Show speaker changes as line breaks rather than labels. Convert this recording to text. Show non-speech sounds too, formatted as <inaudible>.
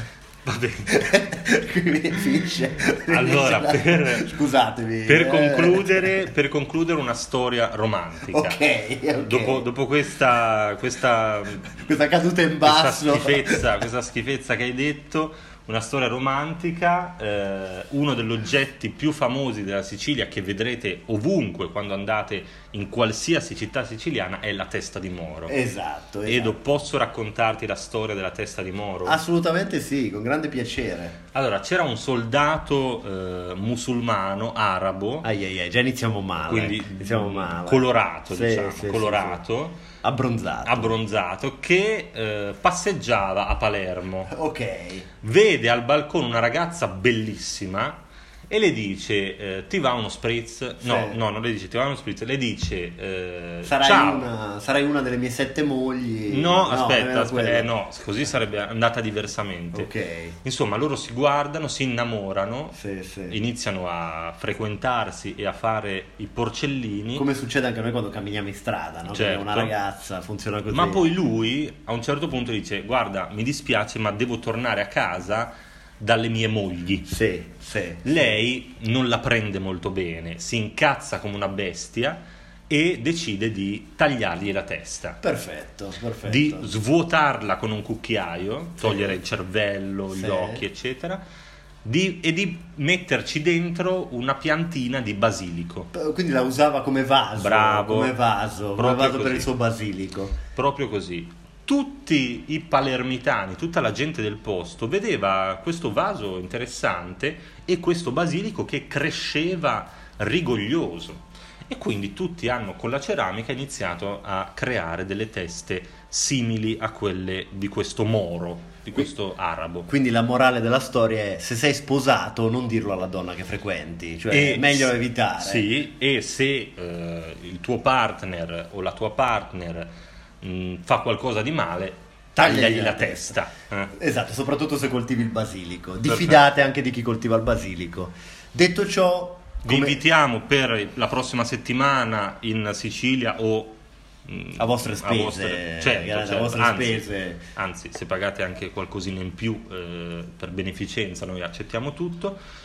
Va bene.
Quindi finisce. <laughs>
Allora, per-
Scusatemi.
Per
eh.
concludere, per concludere una storia romantica.
<laughs> Ok, ok.
Dopo, dopo questa, questa,
Questa caduta in
questa,
basso.
schifezza, questa schifezza che hai detto, una storia romantica, eh, uno degli oggetti più famosi della Sicilia che vedrete ovunque quando andate in qualsiasi città siciliana è la testa di Moro.
Esatto, esatto.
Edo, posso raccontarti la storia della testa di Moro?
Assolutamente sì, con grande piacere.
Allora, c'era un soldato eh, musulmano arabo.
Ai ai ai, già iniziamo male.
quindi diciamo,
iniziamo male.
colorato,
Sì,
diciamo,
sì, sì,
colorato,
sì. Abbronzato.
abbronzato, che eh, passeggiava a Palermo.
ok.
Vede al balcone una ragazza bellissima e le dice eh, ti va uno spritz? No,
Sì.
no, non le dice ti va uno spritz, le dice eh,
Sarai
ciao.
una, sarai una delle mie sette mogli.
No,
nemmeno
aspetta, aspetta,
quello.
eh, no, così sarebbe andata diversamente.
Ok.
Insomma, loro si guardano, si innamorano,
Sì, sì.
iniziano a frequentarsi e a fare i porcellini.
Come succede anche a noi quando camminiamo in strada, no?
Certo.
Che una ragazza funziona così.
Ma poi lui a un certo punto dice: Guarda, mi dispiace, ma devo tornare a casa dalle mie mogli.
Sì, sì.
Lei non la prende molto bene, si incazza come una bestia e decide di tagliargli la testa.
Perfetto, perfetto.
Di svuotarla con un cucchiaio,
Sì.
togliere il cervello, gli
Sì.
occhi, eccetera, di- e di metterci dentro una piantina di basilico.
P- Quindi la usava come vaso.
Bravo.
Come vaso, come
Proprio
vaso
così.
per il suo basilico.
Proprio così. Tutti i palermitani, tutta la gente del posto vedeva questo vaso interessante e questo basilico che cresceva rigoglioso. E quindi tutti hanno con la ceramica iniziato a creare delle teste simili a quelle di questo moro, di questo arabo.
Quindi la morale della storia è se sei sposato non dirlo alla donna che frequenti, cioè è meglio
s-
evitare.
Sì, e se eh, il tuo partner o la tua partner mh, fa qualcosa di male,
Tagliagli
tagliagli
la
la
testa.
testa. eh.
Esatto, soprattutto se coltivi il basilico.
Perfetto.
Diffidate anche di chi coltiva il basilico. Detto ciò,
Vi
come-
invitiamo per la prossima settimana in Sicilia o mh,
A vostre spese,
certo,
ragazzi, a
certo.
vostre
anzi,
spese.
anzi, se pagate anche qualcosina in più eh, per beneficenza, noi accettiamo tutto.